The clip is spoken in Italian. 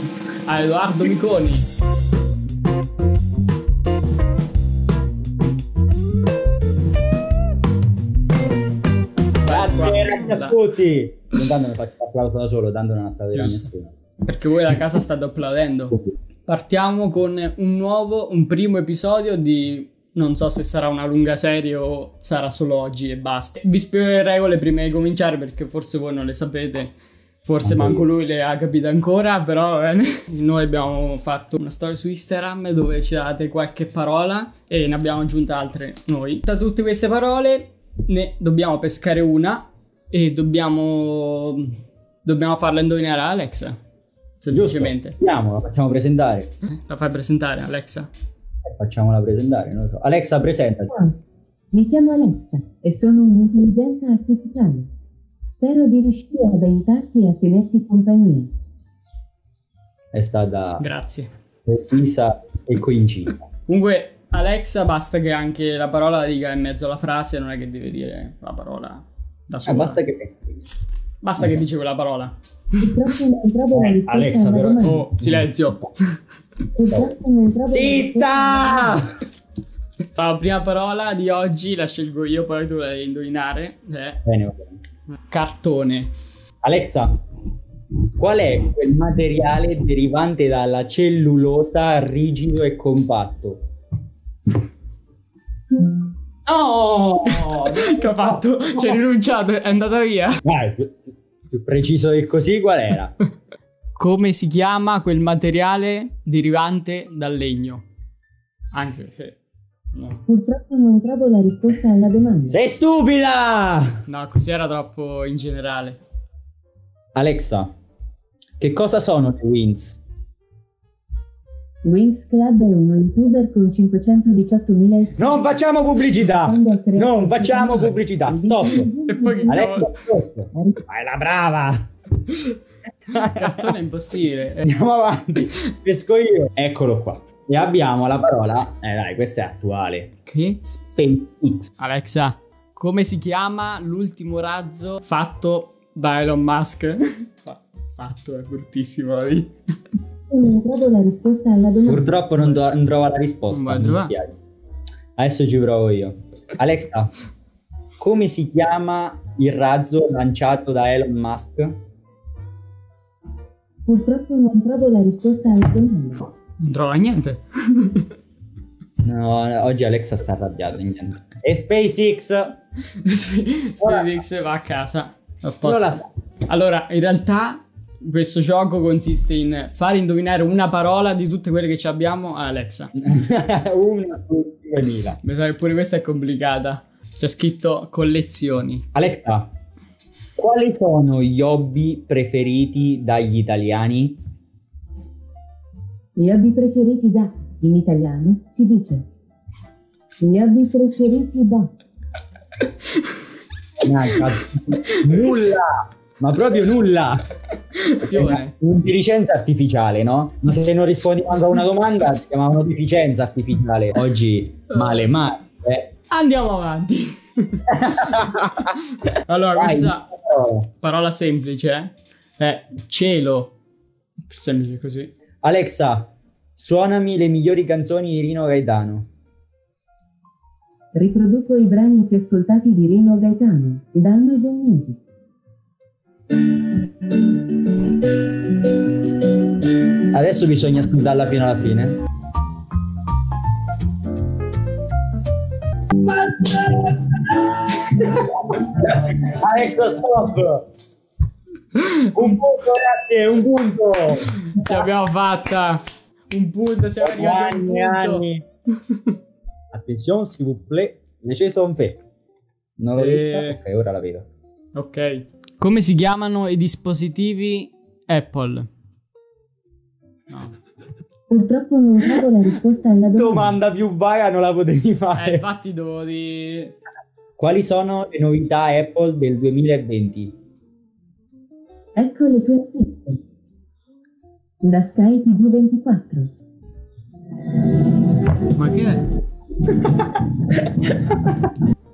a Edoardo Miconi. Grazie ragazzi Là. a tutti! Non dando una fac- applauso da solo, dando una applauso a Giusto. nessuno. Perché voi la casa state applaudendo. Partiamo con un nuovo, un primo episodio di. Non so se sarà una lunga serie o sarà solo oggi e basta. Vi spiego le regole prima di cominciare perché forse voi non le sapete, forse manco lui le ha capite ancora, però va bene. Noi abbiamo fatto una storia su Instagram dove ci date qualche parola e ne abbiamo aggiunta altre noi. Da tutte queste parole ne dobbiamo pescare una e dobbiamo, dobbiamo farla indovinare a Alexa, semplicemente. Andiamo, la facciamo presentare. Mm. La fai presentare, Alexa. Eh, Facciamola presentare, non lo so. Alexa, presenta. Ciao, mi chiamo Alexa e sono un'intelligenza artificiale. Spero di riuscire ad aiutarti e a tenerti compagnia. È stata Grazie. precisa e coincida. Comunque, Alexa, basta che anche la parola la dica in mezzo alla frase, non è che deve dire la parola da Eh, sola. basta che Basta che dice quella parola. Purtroppo non trovo la Eh, risposta Alexa, alla però- domanda. Oh, silenzio. Purtroppo non trovo la risposta alla domanda. La prima parola di oggi la scelgo io, poi tu la devi indovinare. È Bene, va bene. cartone. Alexa, qual è quel materiale derivante dalla cellulosa rigido e compatto? No! che ho fatto? Ci hai rinunciato, è andata via. Vai, più- più preciso di così qual era? Come si chiama quel materiale derivante dal legno? Anche se... No. Purtroppo non trovo la risposta alla domanda. Sei stupida! No, così era troppo in generale. Alexa, che cosa sono le wins? Wings Club è uno youtuber con 518.000 iscritti. Non facciamo pubblicità! Quando ha creato Non il suo facciamo canale, pubblicità, il stop. video- E poi che Alexa, stop. Vai la brava! Cartone è impossibile. Eh, Andiamo avanti, pesco io. Eccolo qua. E abbiamo la parola, eh dai, questa è attuale. Che? SpaceX. Alexa, come si chiama l'ultimo razzo fatto da Elon Musk? Fa- fatto, è bruttissimo. lì. Non trovo la risposta alla domanda. Purtroppo non, do- non trovo la risposta, Non mi va a dispiace. Adesso ci provo io. Alexa, come si chiama il razzo lanciato da Elon Musk? Purtroppo non trovo la risposta alla domanda. Non trova niente. No, oggi Alexa sta arrabbiata, niente. E SpaceX? SpaceX va a casa. A posto. Non la sa. Allora, in realtà questo gioco consiste in far indovinare una parola di tutte quelle che ci abbiamo a Alexa. Una su 2000. Mi sa che pure questa è complicata. C'è scritto collezioni. Alexa, quali sono gli hobby preferiti dagli italiani? Gli hobby preferiti da, in italiano, si dice. Gli hobby preferiti da. Manca nulla, ma proprio nulla. Attenzione. Intelligenza artificiale, no? Ma se non rispondi manco a una domanda, si chiamavano deficienza artificiale. Oggi male, male. eh. Andiamo avanti. Allora, Vai, questa parola semplice eh, è cielo. Semplice così. Alexa, suonami le migliori canzoni di Rino Gaetano. Riproduco i brani più ascoltati di Rino Gaetano, da Amazon Music. Adesso bisogna ascoltarla fino alla fine. Alexa, stop! Un punto, grazie, un punto! Ce l'abbiamo fatta. Un punto, siamo arrivati a un Anni, punto. anni. Attenzione, s'il vous plaît, le un fait. Non l'ho Eh. vista? Ok, ora la vedo. Ok. Come si chiamano i dispositivi Apple? No. Purtroppo non trovo la risposta alla domanda. Domanda più vaga non la potevi Eh, fare. infatti devo dire... Quali sono le novità Apple del 2020? Ecco le tue notizie. Da Sky TV24. Ma che è?